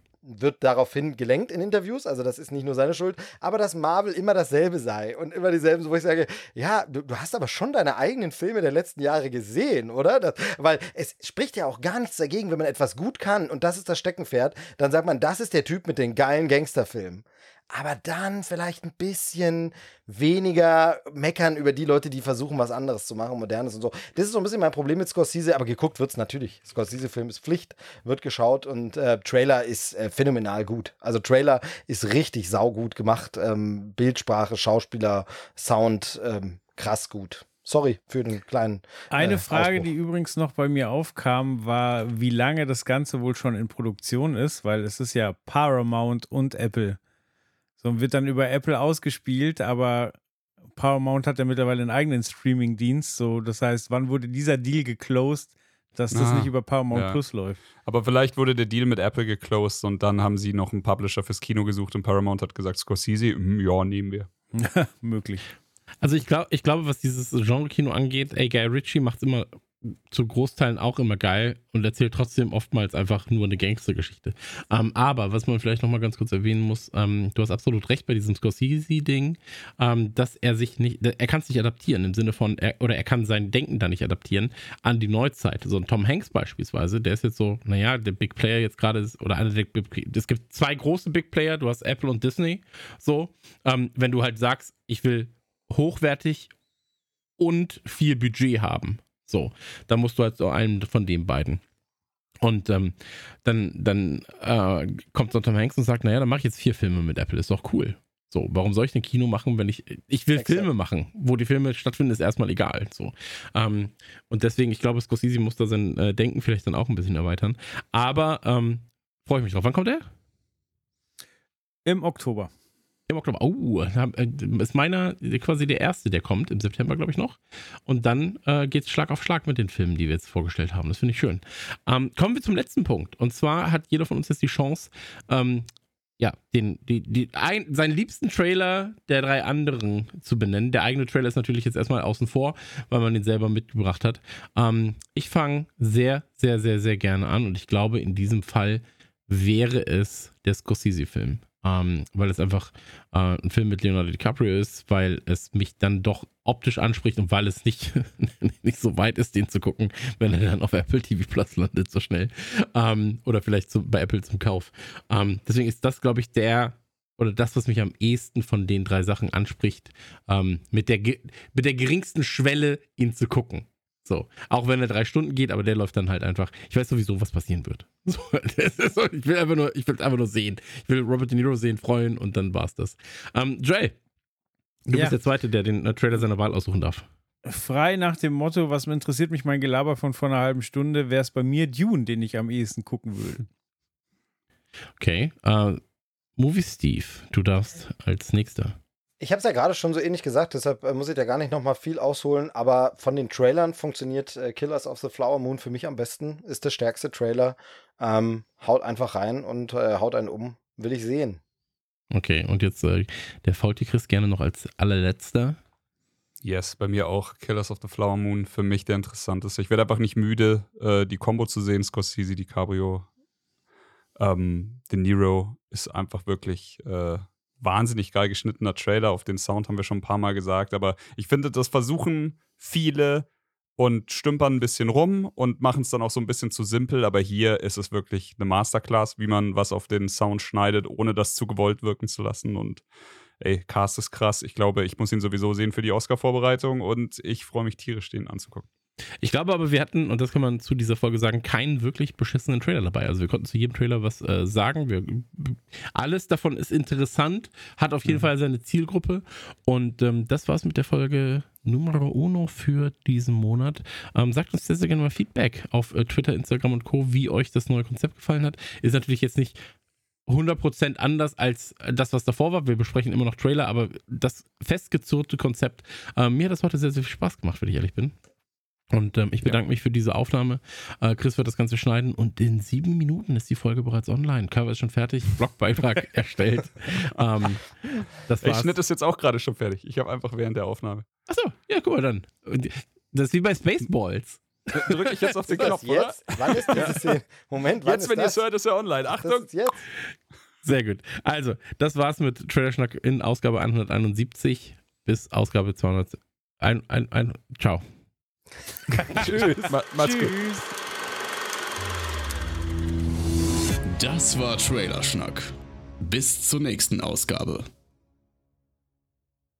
wird daraufhin gelenkt in Interviews, also das ist nicht nur seine Schuld, aber dass Marvel immer dasselbe sei und immer dieselben, wo ich sage, ja, du, du hast aber schon deine eigenen Filme der letzten Jahre gesehen, oder? Das, weil es spricht ja auch gar nichts dagegen, wenn man etwas gut kann und das ist das Steckenpferd, dann sagt man, das ist der Typ mit den geilen Gangsterfilmen aber dann vielleicht ein bisschen weniger meckern über die Leute, die versuchen, was anderes zu machen, modernes und so. Das ist so ein bisschen mein Problem mit Scorsese, aber geguckt wird es natürlich. Scorsese-Film ist Pflicht, wird geschaut und äh, Trailer ist äh, phänomenal gut. Also Trailer ist richtig saugut gemacht. Ähm, Bildsprache, Schauspieler, Sound, ähm, krass gut. Sorry für den kleinen. Eine äh, Frage, Ausbruch. die übrigens noch bei mir aufkam, war, wie lange das Ganze wohl schon in Produktion ist, weil es ist ja Paramount und Apple. So wird dann über Apple ausgespielt, aber Paramount hat ja mittlerweile einen eigenen Streaming-Dienst. So, das heißt, wann wurde dieser Deal geclosed, dass das ah, nicht über Paramount ja. Plus läuft? Aber vielleicht wurde der Deal mit Apple geclosed und dann haben sie noch einen Publisher fürs Kino gesucht und Paramount hat gesagt, Scorsese, mm, ja, nehmen wir. Möglich. Also ich glaube, ich glaube, was dieses Genre-Kino angeht, ey, Guy Ritchie macht es immer zu Großteilen auch immer geil und erzählt trotzdem oftmals einfach nur eine Gangstergeschichte. Ähm, aber was man vielleicht nochmal ganz kurz erwähnen muss, ähm, du hast absolut recht bei diesem Scorsese-Ding, ähm, dass er sich nicht, er kann es nicht adaptieren im Sinne von, er, oder er kann sein Denken da nicht adaptieren an die Neuzeit. So ein Tom Hanks beispielsweise, der ist jetzt so, naja, der Big Player jetzt gerade ist, oder einer der Big, es gibt zwei große Big Player, du hast Apple und Disney, so, ähm, wenn du halt sagst, ich will hochwertig und viel Budget haben. So, da musst du halt so einen von den beiden. Und ähm, dann, dann äh, kommt so Tom Hanks und sagt, naja, dann mache ich jetzt vier Filme mit Apple, ist doch cool. So, warum soll ich ein Kino machen, wenn ich, ich will Exakt. Filme machen, wo die Filme stattfinden, ist erstmal egal. So. Ähm, und deswegen, ich glaube, Scorsese muss da sein äh, Denken vielleicht dann auch ein bisschen erweitern. Aber ähm, freue ich mich drauf. Wann kommt der? Im Oktober. Im Oktober. Oh, ist meiner quasi der erste, der kommt, im September, glaube ich, noch. Und dann äh, geht es Schlag auf Schlag mit den Filmen, die wir jetzt vorgestellt haben. Das finde ich schön. Ähm, kommen wir zum letzten Punkt. Und zwar hat jeder von uns jetzt die Chance, ähm, ja, den, die, die, ein, seinen liebsten Trailer der drei anderen zu benennen. Der eigene Trailer ist natürlich jetzt erstmal außen vor, weil man den selber mitgebracht hat. Ähm, ich fange sehr, sehr, sehr, sehr gerne an und ich glaube, in diesem Fall wäre es der Scorsese-Film ähm, weil es einfach äh, ein Film mit Leonardo DiCaprio ist, weil es mich dann doch optisch anspricht und weil es nicht, nicht so weit ist, den zu gucken, wenn er dann auf Apple TV Plus landet so schnell. Ähm, oder vielleicht zu, bei Apple zum Kauf. Ähm, deswegen ist das, glaube ich, der oder das, was mich am ehesten von den drei Sachen anspricht, ähm, mit, der, mit der geringsten Schwelle, ihn zu gucken. So, auch wenn er drei Stunden geht, aber der läuft dann halt einfach. Ich weiß sowieso, was passieren wird. So, ich will einfach nur, ich will einfach nur sehen. Ich will Robert De Niro sehen, freuen und dann war's das. Ähm, Dre, du ja. bist der Zweite, der den äh, Trailer seiner Wahl aussuchen darf. Frei nach dem Motto, was interessiert mich mein Gelaber von vor einer halben Stunde, wäre es bei mir Dune, den ich am ehesten gucken würde. Okay. Uh, Movie Steve, du darfst als nächster. Ich habe es ja gerade schon so ähnlich gesagt, deshalb äh, muss ich da gar nicht nochmal viel ausholen, aber von den Trailern funktioniert äh, Killers of the Flower Moon für mich am besten, ist der stärkste Trailer. Ähm, haut einfach rein und äh, haut einen um, will ich sehen. Okay, und jetzt äh, der Faulty Chris gerne noch als allerletzter. Yes, bei mir auch Killers of the Flower Moon für mich der interessanteste. Ich werde einfach nicht müde, äh, die Combo zu sehen, Scorsese, DiCaprio, ähm, De Niro ist einfach wirklich äh, wahnsinnig geil geschnittener Trailer. Auf den Sound haben wir schon ein paar Mal gesagt. Aber ich finde, das versuchen viele und stümpern ein bisschen rum und machen es dann auch so ein bisschen zu simpel. Aber hier ist es wirklich eine Masterclass, wie man was auf den Sound schneidet, ohne das zu gewollt wirken zu lassen. Und ey, Cast ist krass. Ich glaube, ich muss ihn sowieso sehen für die Oscar-Vorbereitung und ich freue mich tierisch, den anzugucken. Ich glaube aber, wir hatten, und das kann man zu dieser Folge sagen, keinen wirklich beschissenen Trailer dabei. Also wir konnten zu jedem Trailer was äh, sagen. Wir, alles davon ist interessant, hat auf jeden mhm. Fall seine Zielgruppe. Und ähm, das war's mit der Folge Numero Uno für diesen Monat. Ähm, sagt uns sehr, sehr gerne mal Feedback auf äh, Twitter, Instagram und Co., wie euch das neue Konzept gefallen hat. Ist natürlich jetzt nicht 100% anders als das, was davor war. Wir besprechen immer noch Trailer, aber das festgezurrte Konzept, äh, mir hat das heute sehr, sehr viel Spaß gemacht, wenn ich ehrlich bin. Und ähm, ich bedanke ja. mich für diese Aufnahme. Äh, Chris wird das Ganze schneiden und in sieben Minuten ist die Folge bereits online. Cover ist schon fertig, Blogbeitrag erstellt. Ähm, das war's. Ich Schnitt ist jetzt auch gerade schon fertig. Ich habe einfach während der Aufnahme. Achso, ja, guck mal dann. Das ist wie bei Spaceballs. Drücke ich jetzt auf den Knopf, oder? Jetzt? Wann ist diese Szene? Moment, wann Jetzt, wenn ihr es hört, ist er online. Achtung! jetzt. Sehr gut. Also, das war's mit Trailer Schnack in Ausgabe 171 bis Ausgabe 200. Ein, ein, ein, ciao. Tschüss. Ma macht's gut. Das war Trailerschnack. Bis zur nächsten Ausgabe.